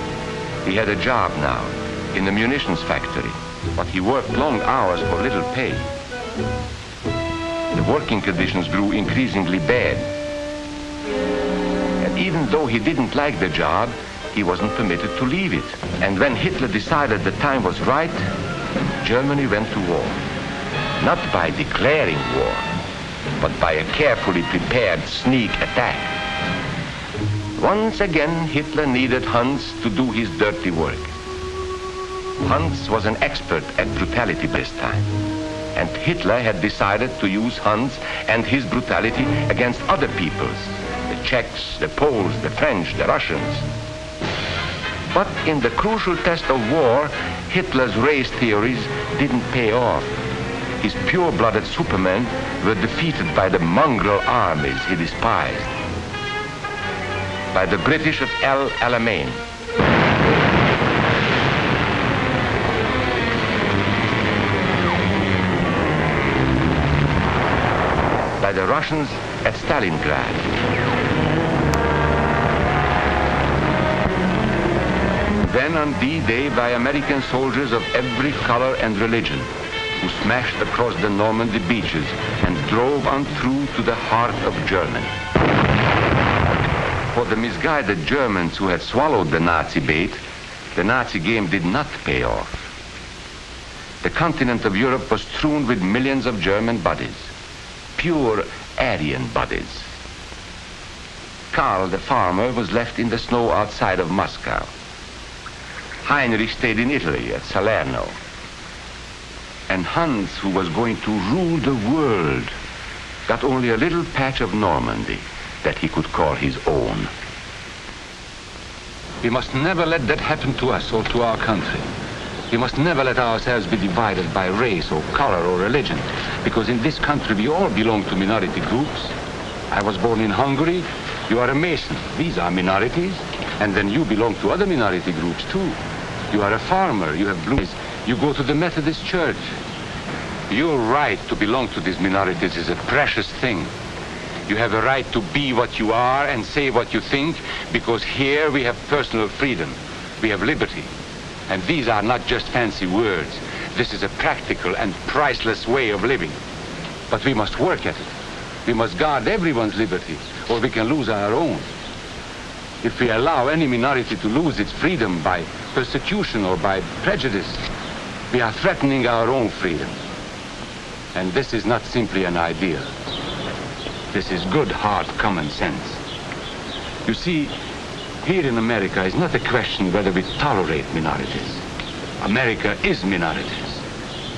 He had a job now in the munitions factory, but he worked long hours for little pay. The working conditions grew increasingly bad. And even though he didn't like the job, he wasn't permitted to leave it. And when Hitler decided the time was right, Germany went to war. Not by declaring war, but by a carefully prepared sneak attack. Once again, Hitler needed Hans to do his dirty work. Hans was an expert at brutality this time and Hitler had decided to use Hans and his brutality against other peoples, the Czechs, the Poles, the French, the Russians. But in the crucial test of war, Hitler's race theories didn't pay off. His pure-blooded supermen were defeated by the mongrel armies he despised. By the British of El Alamein, the Russians at Stalingrad. Then on D-Day by American soldiers of every color and religion who smashed across the Normandy beaches and drove on through to the heart of Germany. For the misguided Germans who had swallowed the Nazi bait, the Nazi game did not pay off. The continent of Europe was strewn with millions of German bodies, pure Aryan bodies. Karl, the farmer, was left in the snow outside of Moscow. Heinrich stayed in Italy at Salerno. And Hans, who was going to rule the world, got only a little patch of Normandy that he could call his own. We must never let that happen to us or to our country. We must never let ourselves be divided by race or color or religion, because in this country we all belong to minority groups. I was born in Hungary. You are a Mason. These are minorities. And then you belong to other minority groups too. You are a farmer. You have blue eyes. You go to the Methodist Church. Your right to belong to these minorities is a precious thing. You have a right to be what you are and say what you think because here we have personal freedom. We have liberty. And these are not just fancy words. This is a practical and priceless way of living. But we must work at it. We must guard everyone's liberty or we can lose our own. If we allow any minority to lose its freedom by persecution or by prejudice, we are threatening our own freedom. And this is not simply an idea. This is good, hard common sense. You see, here in America is not a question whether we tolerate minorities. America is minorities.